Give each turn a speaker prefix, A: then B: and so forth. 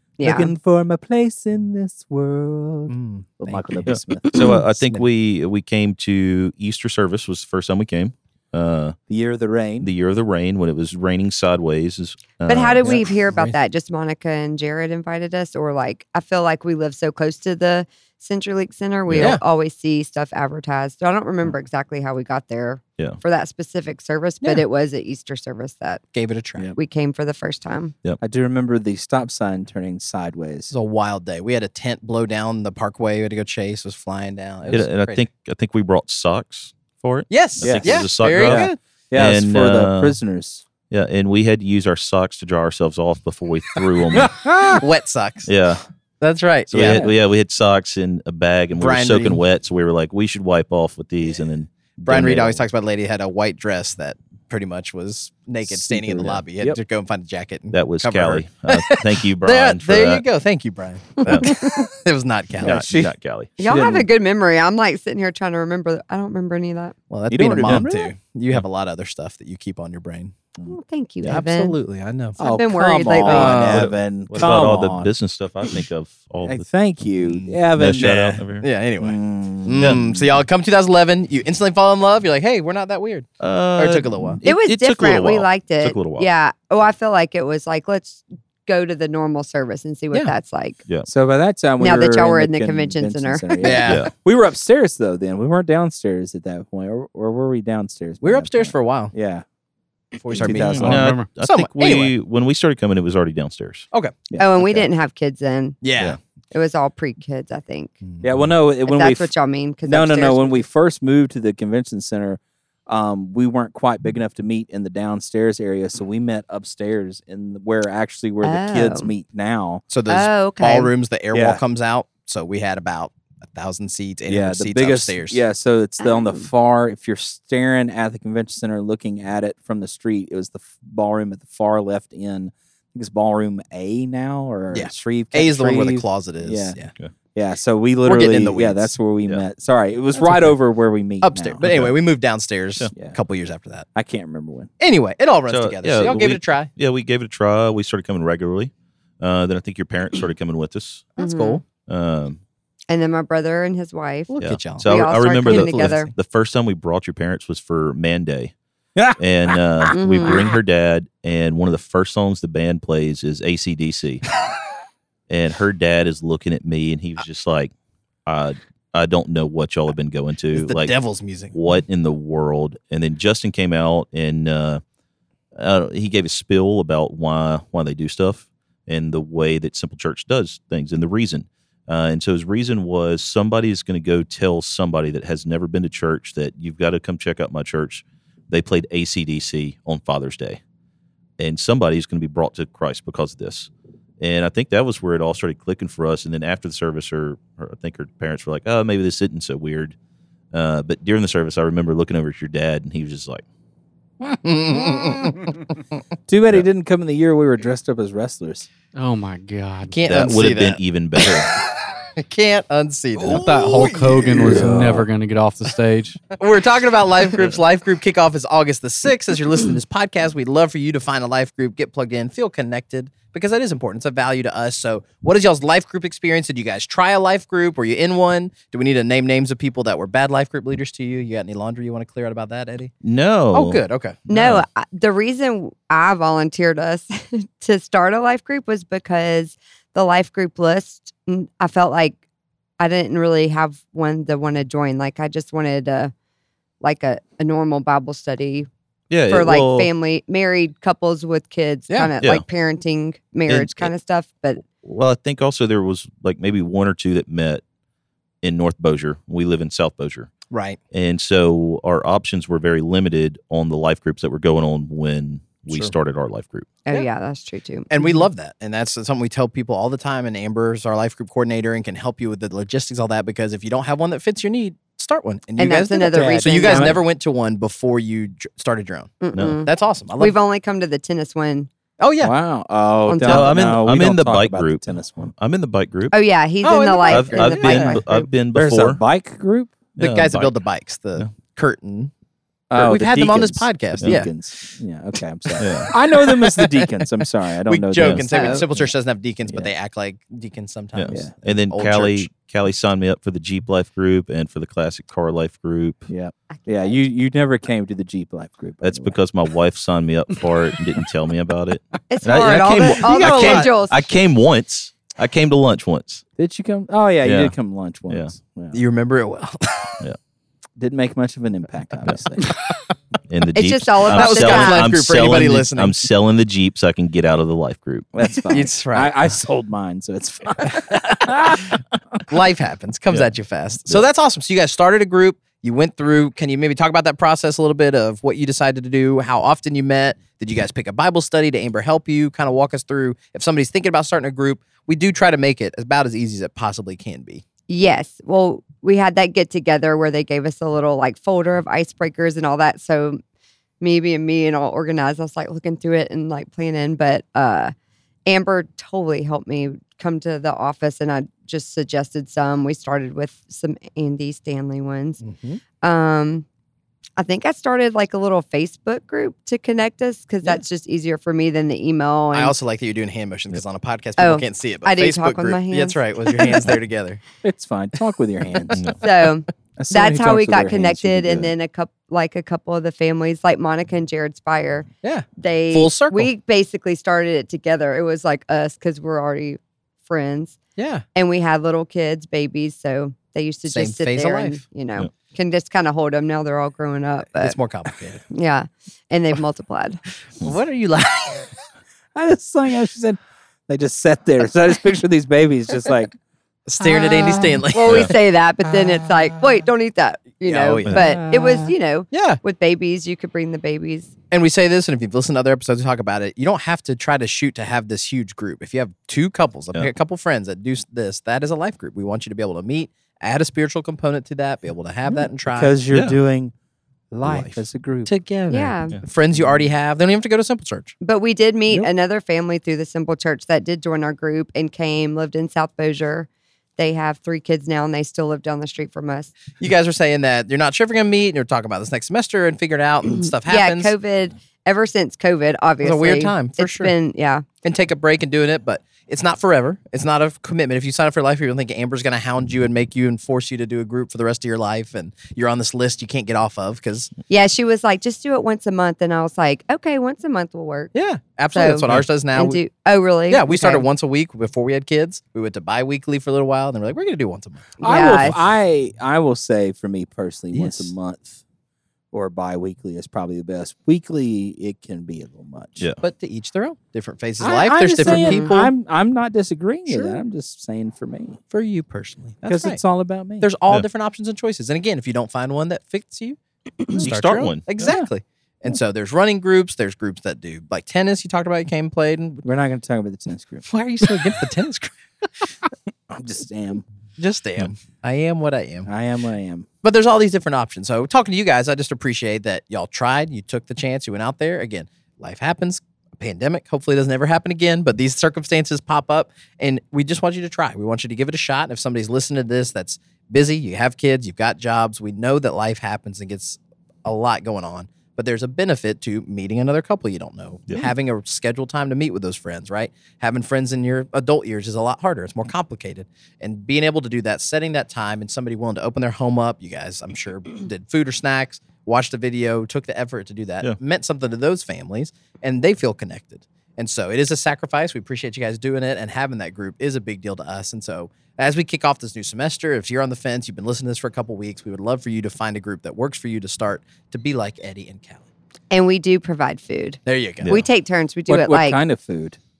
A: yeah.
B: Looking for my place in this world. Well,
C: Thank
B: Michael
C: you.
B: W. Smith.
C: Mm,
D: So uh, I, I think
B: Smith.
D: we we came to Easter service was the first time we came. Uh,
B: the year of the rain.
D: the year of the rain when it was raining sideways. Is, uh,
A: But how did we
C: yeah.
A: hear about
C: Right.
A: that? Just Monica and Jared invited us, or like I feel like we live so close to the CenturyLink Center, we
C: Yeah.
A: always see stuff advertised. So I don't remember exactly how we got there.
D: Yeah.
A: for that specific service, but
C: Yeah.
A: it was an Easter service that
C: Gave it a try.
B: Yeah.
A: we came for the first time.
B: I do remember the stop sign turning sideways.
C: This is a wild day. We had a tent blow down the parkway. We had to go chase. It was flying down. It
D: And-
C: was
D: and I
C: crazy.
D: think I think we brought socks for it.
C: yes,
D: I
C: yeah,
D: think it was a sock
C: very
D: drive.
C: good.
B: Yeah, it's
D: And,
B: for the
D: uh,
B: prisoners.
D: Yeah, and we had to use our socks to dry ourselves off before we threw them.
C: Wet socks.
D: yeah,
C: That's right.
D: so
C: yeah.
D: We had, yeah, we had socks in a bag, and we
C: Brian
D: were soaking
C: Reed.
D: wet. So we were like, we should wipe off with these, and then
C: Brian Reed
D: donate
C: always
D: them.
C: talks about a lady had a white dress that pretty much was naked, standing in the
B: Super, yeah.
C: lobby. You had
B: Yep.
C: to go and find a jacket. And
D: That was
C: cover her.
D: Callie. Uh, thank you,
C: There,
D: Brian. for
C: there you
D: that.
C: go. Thank you, Brian. it was not Callie.
D: Not,
B: she-
D: not Callie.
B: She
A: Y'all have a
B: didn't-
A: good memory. I'm like sitting here trying to remember. I don't remember any of that.
C: Well, that's
B: You
C: being a
B: don't
C: mom
B: remember
C: too. You have a lot of other stuff that you keep on your brain.
A: Oh, thank you, Evan.
C: Absolutely, I know.
A: I've been worried
B: Oh, come
A: lately.
B: on,
C: Uh,
B: Evan.
D: What
B: come
D: about all the
B: on.
D: business stuff I think of? All
B: Hey,
D: the
B: thank you,
D: no
B: Evan.
D: shout out over here.
C: Yeah. Anyway.
B: Mm.
C: Mm, So y'all come 2011, you instantly fall in love. You're like, hey, we're not that weird.
D: Uh,
C: Or it took a little while.
A: It, was
D: took a
A: different.
D: little
A: We
D: while.
A: liked it.
D: Took a little while.
A: Yeah. Oh, I feel like it was like let's go to the normal service and see what
C: Yeah.
A: that's like.
B: So by that time, we
A: Now
B: were
A: that y'all were in the convention
B: Yeah.
C: Yeah.
B: we were upstairs though. Then we weren't downstairs at that point, or, or were we downstairs? by
C: We were
B: that
C: upstairs
B: point?
C: for a while
B: yeah.
C: before we started
B: Yeah.
C: meeting.
B: I don't
D: No,
E: remember.
D: I
C: Somewhat.
D: think we
C: Anyway.
D: when we started coming, it was already downstairs.
B: yeah,
A: oh, and we
B: okay.
A: didn't have kids then.
C: Yeah.
A: It was all pre kids, I think.
B: Yeah, well, no, it-
A: If
B: when we f-
A: that's what y'all mean. 'cause
B: no, no,
A: upstairs-
B: no. When we first moved to the convention center, um, we weren't quite big enough to meet in the downstairs area, so we met upstairs in the- where actually where the kids
A: Oh.
B: meet now.
C: So there's
A: Oh, okay.
C: ballrooms, the airwall
B: Yeah.
C: comes out. So we had about a thousand seats, eight hundred
B: yeah, the
C: seats
B: biggest.
C: upstairs.
B: Yeah, so it's the, on the
A: Oh.
B: far. If you're staring at the convention center, looking at it from the street, it was the f- ballroom at the far left end. I think it's ballroom A now, or
C: Yeah.
B: Shreve.
C: A is the one where the
B: Shreve.
C: closet is.
B: Yeah.
C: yeah.
B: Yeah, so we
C: getting in
B: literally.
C: the
B: yeah,
C: weeds.
B: that's where we
D: Yeah.
B: met. Sorry, it was
C: That's
B: right
C: okay.
B: over where we meet
C: Upstairs.
B: now.
C: But anyway, we moved downstairs
B: Yeah.
C: a couple years after that.
B: I can't remember when.
C: Anyway, it all runs
D: So,
C: together.
D: yeah,
C: so y'all gave
D: we-
C: it a try.
D: Yeah, we gave it a try. We started coming regularly. Uh, then I think your parents started coming with us.
C: That's
A: Mhm.
C: cool.
D: Um,
A: And then my brother and his wife.
C: Look
D: Yeah.
C: at y'all.
D: so
A: We
D: I,
A: all
D: I
A: started
D: remember the,
A: coming
D: the
A: together.
D: the first time we brought your parents was for Man Day, and uh, we
A: Mhm.
D: bring her dad, and one of the first songs the band plays is ACDC, and her dad is looking at me, and he was just like, "I I don't know what y'all have been going to."
C: it's the
D: like,
C: devil's music.
D: what in the world? And then Justin came out and uh, uh, he gave a spill about why why they do stuff and the way that Simple Church does things and the reason. Uh, and so his reason was somebody is going to go tell somebody that has never been to church that you've got to come check out my church. They played ACDC on Father's Day, and somebody's going to be brought to Christ because of this. And I think that was where it all started clicking for us. And then after the service, her, her I think her parents were like, "Oh, maybe this isn't so weird." Uh, but during the service, I remember looking over at your dad, and he was just like,
B: Too bad he
D: Yeah.
B: didn't come in the year we were dressed up as wrestlers.
E: Oh my god.
C: Can't
D: "That would
C: unsee
D: have been
C: that.
D: even better."
C: Can't unsee
E: I
C: that.
E: thought Hulk Hogan was
B: yeah.
E: never going to get off the stage.
C: We're talking about life groups. Life group kickoff is August the 6th. As you're listening to this podcast, we'd love for you to find a life group, get plugged in, feel connected, because that is important. It's a value to us. So, what is y'all's life group experience? Did you guys try a life group? Were you in one? Do we need to name names of people that were bad life group leaders to you? You got any laundry you want to clear out about that, Eddie?
D: No,
C: Oh, good. Okay.
A: No, I, the reason I volunteered us to start a life group was because the life group list, mm, I felt like I didn't really have one that want to join. Like I just wanted a like a, a normal Bible study
D: yeah,
A: for
D: it-
A: like
D: well,
A: family married couples with kids,
C: Yeah,
A: kind of
D: yeah.
A: like parenting, marriage
D: it-
A: kind of stuff. But
D: Well, I think also there was like maybe one or two that met in North Bossier. We live in South Bossier,
C: Right.
D: and so our options were very limited on the life groups that were going on when we
C: Sure.
D: started our life group.
A: oh
C: Yeah.
A: yeah, that's true too. Mm-hmm.
C: And we love that. And that's something we tell people all the time. And Amber's our life group coordinator and can help you with the logistics, all that, because if you don't have one that fits your need, start one. you
A: And
C: guys
A: that's
C: did that.
A: another
B: Yeah,
C: So,
A: reason.
C: you guys
A: why-
C: never went to one before you j- started your own.
A: Mm-mm.
C: That's awesome. I love
A: Mm-hmm. We've only come to the tennis one.
C: Oh, yeah.
B: Wow. Oh,
A: On
B: don't-
A: top-
D: I'm in-
B: no, we
D: I'm
B: don't
D: in the
B: talk
D: bike
B: about
D: group.
B: tennis one.
D: I'm in the bike group.
A: Oh yeah, he's
C: Oh,
A: in
C: in
A: the
C: the life
A: life. in
D: I've,
C: group.
A: the
D: I've
A: bike
D: been
A: life group.
D: I've been
B: There's a
D: before.
B: bike group.
C: the
D: Yeah,
C: guys that
D: bike.
C: build the bikes, the
D: Yeah.
C: curtain.
D: Oh,
C: We've had them on this podcast,
B: The
C: Oh, yeah.
B: Deacons. Yeah. Okay. I'm sorry.
D: Yeah.
B: I know them as the deacons. I'm sorry. I don't
C: We
B: know.
C: joke
B: them.
C: and say
A: Oh,
C: the Simple Church doesn't have deacons, but
B: Yeah.
C: they act like deacons sometimes.
B: Yeah.
D: And then
C: Old
D: Callie,
C: church.
D: Callie signed me up for the Jeep Life group and for the Classic Car Life group.
B: Yeah. Yeah. You you never came to the Jeep Life group. by
D: That's
B: the way.
D: because my wife signed me up for it and didn't tell me about it.
A: It's
D: And I-
A: hard.
D: I
A: all
D: came-
A: the, all
D: you
A: the
D: got a lot.
A: schedules.
D: I came once. I came to lunch once.
B: did you come? Oh yeah, you
D: Yeah.
B: did come lunch once. Yeah.
C: You remember it well.
D: Yeah.
B: Didn't make much of an impact, obviously.
D: in the
A: It's
D: Jeep.
A: just all
D: I'm
A: about the
D: selling-
A: guy.
C: Life
D: I'm
C: group for
D: selling
C: anybody
D: the-
C: listening.
D: I'm selling the Jeep so I can get out of the life group.
B: That's fine.
C: It's right.
B: I, I sold mine, so it's fine.
C: Life happens, comes
D: Yeah.
C: at you fast. So that's awesome. So you guys started a group. You went through. Can you maybe talk about that process a little bit of what you decided to do, how often you met? Did you guys pick a Bible study? Did Amber help you? Kind of walk us through. If somebody's thinking about starting a group, we do try to make it about as easy as it possibly can be.
A: Yes. Well, we had that get together where they gave us a little like folder of icebreakers and all that. So me being me and all organized, I was like looking through it and like planning. But uh Amber totally helped me come to the office and I just suggested some. We started with some Andy Stanley ones.
C: Mm-hmm.
A: Um I think I started like a little Facebook group to connect us because
C: Yeah.
A: that's just easier for me than the email. And
C: I also like that you're doing hand motions because on a podcast people
A: Oh,
C: can't see it. But
A: I do
C: Facebook
A: talk with
C: group,
A: my
C: That's
A: hands.
C: right. Was your hands there together?
B: It's fine. Talk with your hands.
D: No.
A: so
B: As someone
A: that's
B: who
A: how
B: talks
A: we
B: with their hands, you
A: got
B: can
A: connected
B: do
A: and
B: it.
A: then a couple like a couple of the families like monica and jared spire
C: Yeah.
A: they
C: Full circle.
A: we basically started it together it was like us because we're already friends
C: Yeah.
A: and we had little kids babies so they used to
C: Same
A: just sit
C: phase of
A: there and
C: life.
A: you know
D: Yeah.
A: can just kind of hold them now they're all growing up but
C: it's more complicated.
A: yeah and they've multiplied
C: what are you like?
B: I just like how she said they just sat there. So I just picture these babies just like
C: Staring at Andy
B: Ah.
C: Stanley.
A: Uh, well we
D: Yeah.
A: say that but then it's like wait don't eat that you
C: Ah. Yeah,
A: know
C: oh, yeah.
A: but it was you know
C: yeah.
A: with babies you could bring the babies
C: and we say this, and if you've listened to other episodes, we talk about it. You don't have to try to shoot to have this huge group. If you have two couples, a,
D: Yeah.
C: a couple friends that do s- this, that is a life group. We want you to be able to meet, add a spiritual component to that, be able to
A: Mm,
C: have that and try
B: because you're
D: Yeah.
B: doing life,
D: Life.
B: as a group.
C: together.
A: yeah
C: friends you already have. They don't even have to go to simple church.
A: But we did meet
B: Yep.
A: another family through the Simple Church that did join our group and came, lived in South Bossier. They have three kids now and they still live down the street from us.
C: You guys were saying that you're not sure if you're gonna meet, and you're talking about this next semester and figure it out, and stuff happens.
A: Yeah, COVID, ever since COVID, obviously.
C: time, for
A: it's
C: sure.
A: been, yeah.
C: and take a break and doing it, but it's not forever. It's not a commitment. If you sign up for a life group, you think Amber's going to hound you and make you and force you to do a group for the rest of your life, and you're on this list you can't get off of because
A: Yeah, she was like, just do it once a month. And I was like, okay, once a month will work.
C: yeah, absolutely, that's what
A: So-
C: ours does now.
A: and
C: We-
A: do, oh, really?
C: yeah, we started
A: Okay.
C: once a week before we had kids. We went to bi-weekly for a little while, and then we're like, we're going to do once a month.
B: I will,
A: Yeah,
B: I I will say for me personally, once
C: Yes.
B: a month or bi-weekly is probably the best. Weekly, it can be a little much.
D: Yeah.
C: But to each their own. Different phases of
B: I-
C: life.
B: I'm
C: There's
B: just
C: different
B: saying,
C: people
B: I'm I'm not disagreeing with
C: Sure.
B: that. I'm just saying for me
C: for you personally. That's
B: because
C: right.
B: it's all about me.
C: There's all
D: Yeah.
C: different options and choices. And again, if you don't find one that fits you,
D: You
C: your
D: start
C: own.
D: one.
C: exactly. And so there's running groups. There's groups that do like tennis. You talked about you came and played, and
B: We're not going to talk about the tennis group.
C: Why are you so against the tennis group?
B: I'm just am.
C: Just am. I am what I am.
B: I am what I am.
C: But there's all these different options. So talking to you guys, I just appreciate that y'all tried. You took the chance. You went out there. Again, life happens. A pandemic hopefully doesn't ever happen again. But these circumstances pop up, and we just want you to try. We want you to give it a shot. And if somebody's listening to this, that's busy. You have kids. You've got jobs. We know that life happens and gets a lot going on. But there's a benefit to meeting another couple you don't know,
D: Yeah.
C: having a scheduled time to meet with those friends, right? Having friends in your adult years is a lot harder. It's more complicated. And being able to do that, setting that time and somebody willing to open their home up, you guys, I'm sure, did food or snacks, watched the video, took the effort to do that,
D: Yeah.
C: meant something to those families, and they feel connected. And so it is a sacrifice. We appreciate you guys doing it and having that group is a big deal to us. And so as we kick off this new semester, if you're on the fence, you've been listening to this for a couple weeks, we would love for you to find a group that works for you to start to be like Eddie and Callie.
A: And we do provide food.
C: There you go.
D: Yeah.
A: We take turns. We do
B: what
A: it
B: what
A: like,
B: kind of food?